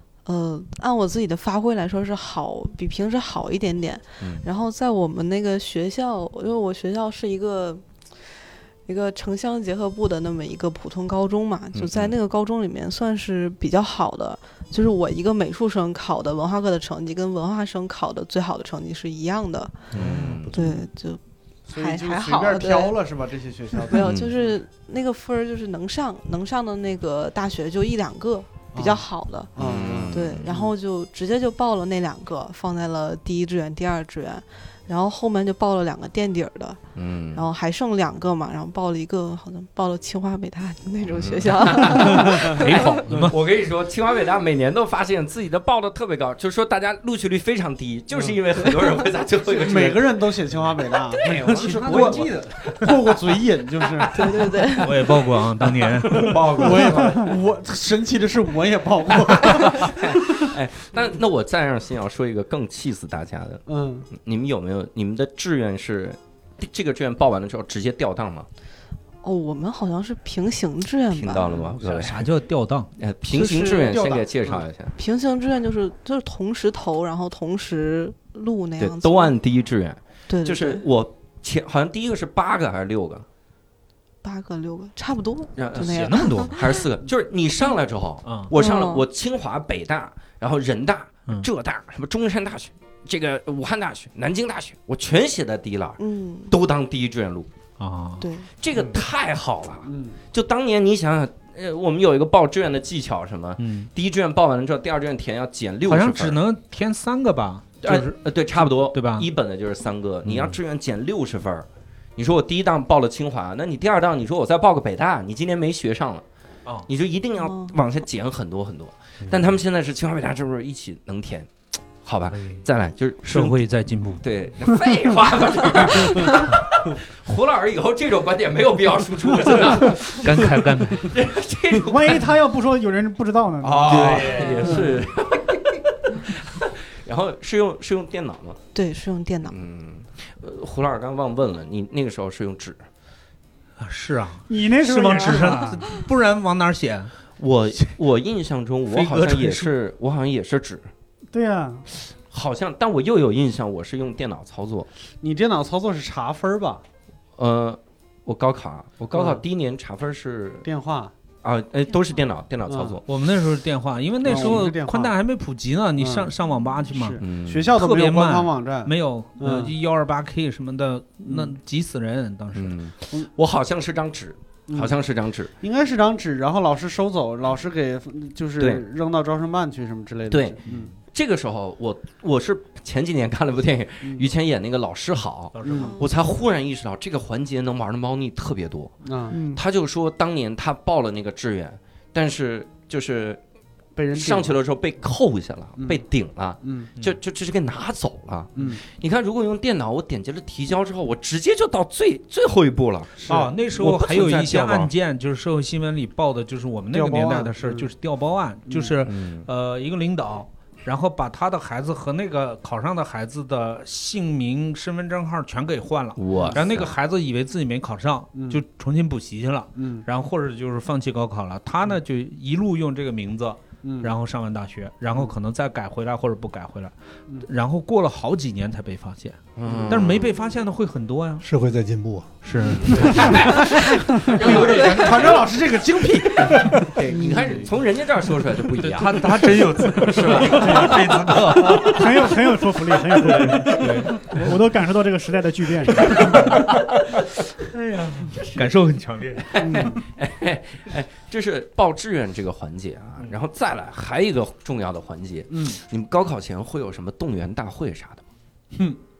呃，按我自己的发挥来说是好，比平时好一点点。嗯然后在我们那个学校，因为我学校是一个一个城乡结合部的那么一个普通高中嘛，就在嗯那个高中里面算是比较好的。就是我一个美术生考的文化课的成绩，跟文化生考的最好的成绩是一样的。嗯对，就所还以就还随好便对挑了是吧？这些学校没有，嗯就是那个分儿，就是能上能上的那个大学就一两个比较啊好的。嗯，对，然后就直接就报了那两个，放在了第一志愿、第二志愿，然后后面就报了两个垫底儿的，嗯，然后还剩两个嘛，然后报了一个好像报了清华北大的那种嗯学校， 没好的嘛，我跟你说，清华北大每年都发现自己的报的特别高，就是说大家录取率非常低，就是因为很多人会在最后一个志每愿。 个人都写清华北大， 对，我是是国际的，过过嘴瘾就是。对对对，我也报过啊，当年 报过。我也我神奇的是我也 报过，那那我再让新瑶说一个更气死大家的，嗯，你们有没有你们的志愿是这个志愿报完了之后直接调档吗？哦，我们好像是平行志愿听吧？到了吗，各位？啥叫吊档？呃，平行志愿先给介绍一下，平行志愿就是就是同时投，然后同时录那对样子，，都按第一志愿，对对就是对我前好像第一个是八个还是六个，八个六个差不多，然就那写样。那 么多还是四个？就是你上来之后，啊？我上了哦我清华、北大，然后人大嗯、浙大、什么中山大学、这个武汉大学、南京大学，我全写在第一栏儿，嗯，都当第一志愿录，啊，对，这个太好了。嗯，就当年你想想，呃，我们有一个报志愿的技巧，什么嗯，第一志愿报完了之后，第二志愿填要减六好十分像儿，只能填三个吧，就呃是呃对，差不多对吧一本的就是三个，嗯你要志愿减六十分儿。你说我第一档报了清华，那你第二档你说我再报个北大，你今年没学上了，哦你就一定要哦往下减很多很多。嗯但他们现在是清华北大，是不是一起能填？好吧，再来就是社会在进步。对，废话嘛，这不是 胡老师以后这种观点没有必要输出了，真 的，感慨感慨，这种啊万一他要不说，有人不知道呢？啊也是。 然后是用是用电脑吗？对，是用电脑。嗯，呃胡老师刚忘问了，你那个时候是用纸？ 啊是 啊，你那时是候往也啊纸啊上，不然往哪儿写？我我印象中，我飞好鸽像传也书是，我好像也是纸，对啊呀，好像，但我又有印象，我是用电脑操作。你电脑操作是查分儿吧？呃，我高考啊，我高考嗯第一年查分是电话啊，呃，都是电脑，电脑操作。我们那时候是电话，因为那哦时我们候是电话宽带还没普及呢，你嗯上上网吧去嘛是，嗯，学校都没特别有官方慢网站，没有呃嗯幺二八 K 什么的，那嗯急死人当时。嗯，我好像是张纸，嗯好像是张纸。应该是张纸，然后老师收走，老师给就是对扔到招生办去什么之类的。对，嗯，这个时候，我我是前几年看了部电影，嗯于谦演那个老师好，老师嗯我才忽然意识到这个环节能玩的猫腻特别多。啊，嗯，他就说当年他报了那个志愿，但是就是被人顶上去，了之后被扣下了，嗯被顶了，嗯就就这是给拿走了。嗯，你看，如果用电脑，我点击了提交之后，我直接就到最最后一步了。是哦，那时我候不还有存在一些调包案件，就是社会新闻里报的，就是我们那个调包年代案的事儿，嗯就是调包案，就嗯是嗯，呃，一个领导，然后把他的孩子和那个考上的孩子的姓名、身份证号全给换了，我然后那个孩子以为自己没考上，嗯就重新补习去了，嗯然后或者就是放弃高考了。他呢就一路用这个名字，嗯，然后后上完大学，然后可能再改回来或者不改回来嗯，然后过了好几年才被发现，嗯但是没被发现的会很多呀。社会在进步啊， 是，团长老师这个精辟，对，你看从人家这儿说出来就不一 样。他他 真有资格是吧？ 这资格。很有很有说服力，很有说服力，我我都感受到这个时代的巨变。哎感受很强烈。这是报志愿这个环节啊，然后再来还有一个重要的环节，嗯，你们高考前会有什么动员大会啥的吗？